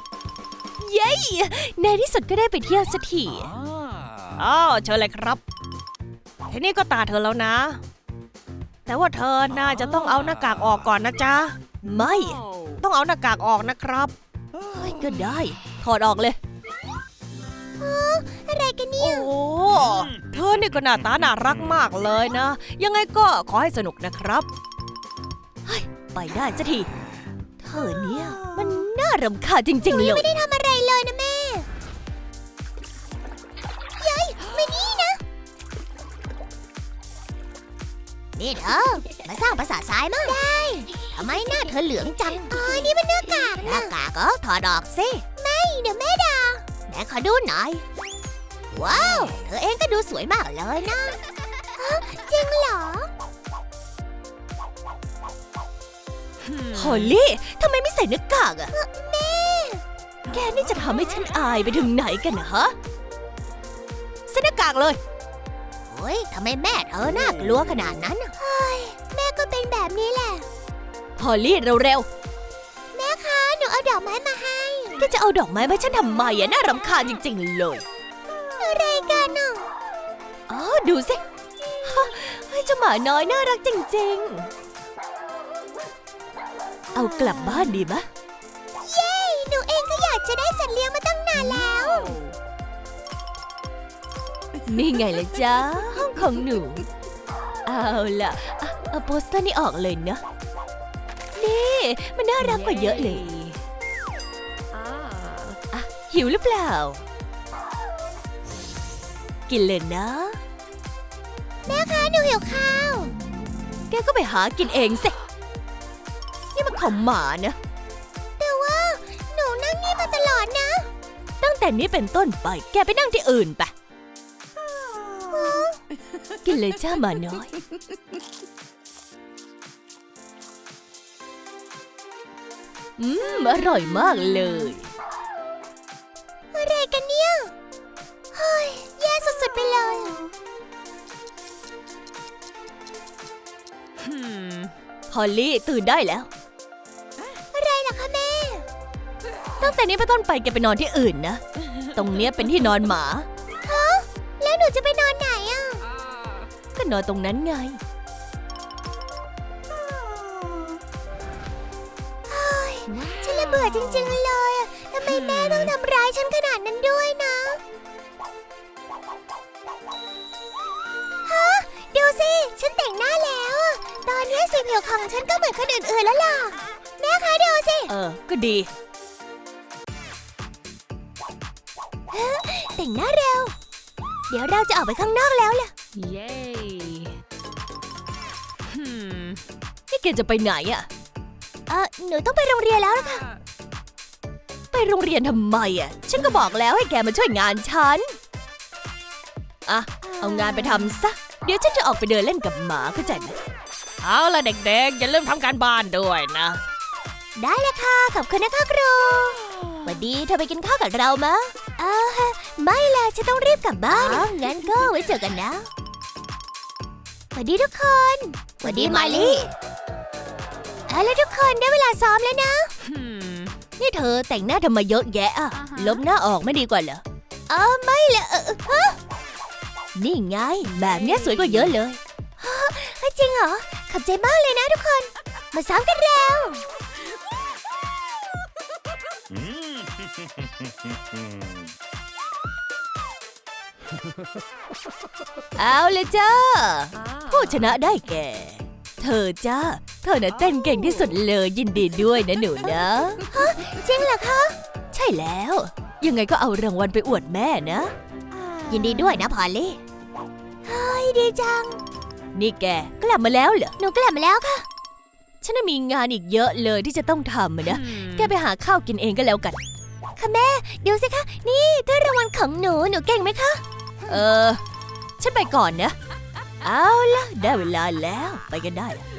เย้ในที่สุดก็ได้ไปเที่ยวสักทีอ๋อเชิญเลยครับ ทีนี้ก็ตาเธอแล้วนะ แต่ว่าเธอน่าจะต้องเอาหน้ากากออกก่อนนะจ๊ะ ไม่ ต้องเอาหน้ากากออกนะครับ เฮ้ยก็ได้ ถอดออกเลยอะไรกันเนี่โอ้ยโหเธอนี่ก็หน้าตาน่ารักมากเลยนะ ยังไงก็ขอให้สนุกนะครับไปได้สักที เธอเนี่ยมันน่ารำคาญจริง ๆ เลยไม่ได้ทำอะไรเลยนะแม่เย้ยมานี่นะ นี่เธอมาสร้างภาษาทรายมั้งได้ทำไมหน้าเธอเหลืองจัง อ๋อ นี่มันหน้ากากหน้ากากก็ถอดออกสิไม่ เดี๋ยวแม่ด่าแม่ขอดูหน่อย ว้าว เธอเองก็ดูสวยมากเลยนะฮะจริงเหรอฮอลลี่ทำไมไม่ใส่หน้ากากอะแม่ แกนี่จะทำให้ฉันอายไปถึงไหนกันนะฮะใส่หน้ากากเลยเฮ้ยทำไมแม่เธอน่ากลัวขนาดนั้นน่ะเฮ้ยแม่ก็เป็นแบบนี้แหละ ฮอลลี่เร็วแม่คะ หนูเอาดอกไม้มาให้ๆ แกจะเอาดอกไม้มาให้ฉันทำไมอะน่ารำคาญจริง ๆ เลย อะไรกันอะอ๋อดูสิฮะเฮ้ยเจ้าหมาน้อยน่ารักจริง ๆ เอากลับบ้านดีมะ เย้ หนูเองก็อยากจะได้สัตว์เลี้ยงมาตั้งนานแล้ว นี่ไงล่ะจ๊ะ ห้องของหนู เอาล่ะอะเอาโปสเตอร์นี่ออกเลยเนอะนี่ มันน่ารักกว่าเยอะเลยอ่า หิวหรือเปล่า กินเลยนะ แม่คะหนูหิวข้าว แกก็ไปหากินเองสิ นี่มันของหมานะ แต่ว่า หนูนั่งนี่มาตลอดนะ ตั้งแต่นี้เป็นต้นไป แกไปนั่งที่อื่นไป กินเลยจ้าหมาน้อยอืม อร่อยมากเลย ไปเลย Hmm. พอลลี่ตื่นได้แล้ว อะไรล่ะคะแม่ ตั้งแต่นี้เป็นต้นไปแกไปนอนที่อื่นนะ ตรงเนี้ยเป็นที่นอนหมาแล้วหนูจะไปนอนไหนอะ ก็นอนตรงนั้นไง เฮ้ยฉันละเบื่อจริงๆเลยอะทำไมแม่ต้องทำร้ายฉันขนาดนั้นด้วยนะ ฉันแต่งหน้าแล้วอะตอนนี้สีผิวของฉันก็เหมือนคนอื่นๆแล้วล่ะ แม่คะดูสิ เออ ก็ดี แต่งหน้าเร็ว เดี๋ยวเราจะออกไปข้างนอกแล้วล่ะ Yay. Hmm. นี่แกจะไปไหนอะเออหนูต้องไปโรงเรียนแล้วล่ะค่ะ ไปโรงเรียนทำไมอะฉันก็บอกแล้วให้แกมาช่วยงานฉัน อะ เอางานไปทำซะ เดี๋ยวฉันจะออกไปเดินเล่นกับหมาเข้าใจไหมเอาละเด็กๆ อย่าลืมทำการบ้านด้วยนะ ได้เลยค่ะ ขอบคุณนะคะครูสวัสดีเธอไปกินข้าวกับเรามะเออไม่ละฉันต้องรีบกลับบ้านอ๋องั้นก็ไว้เจอกันนะสวัสดีทุกคนสวัสดีมาลี่เอาแล้วทุกคนได้เวลาซ้อมแล้วนะ Hmm. นี่เธอแต่งหน้าทำไมเยอะแยะอะอ่าฮะลบหน้าออกไม่ดีกว่าเหรอเออไม่ละเออเออ นี่ไง แบบเนี้ยสวยกว่าเยอะเลยเฮ้ยจริงเหรอ ขอบใจมากเลยนะทุกคน มาซ้อมกันเร็ว เอาเลยจ้า Ah. ผู้ชนะได้แก่ เธอจ้า เธอน่ะเต้นเก่งที่สุดเลยยินดีด้วยนะหนูนะจริงเหรอคะ ใช่แล้ว ยังไงก็เอารางวัลไปอวดแม่นะ ยินดีด้วยนะพอลลี่เฮ้ยดีจัง นี่แกกลับมาแล้วเหรอ หนูกลับมาแล้วค่ะ ฉันน่ะมีงานอีกเยอะเลยที่จะต้องทำอะนะ Hmm. แกไปหาข้าวกินเองก็แล้วกัน ค่ะแม่ดูสิคะ นี่ถ้ารางวัลของหนู หนูเก่งไหมคะ เออ ฉันไปก่อนนะ เอาละได้เวลาแล้ว ไปกันได้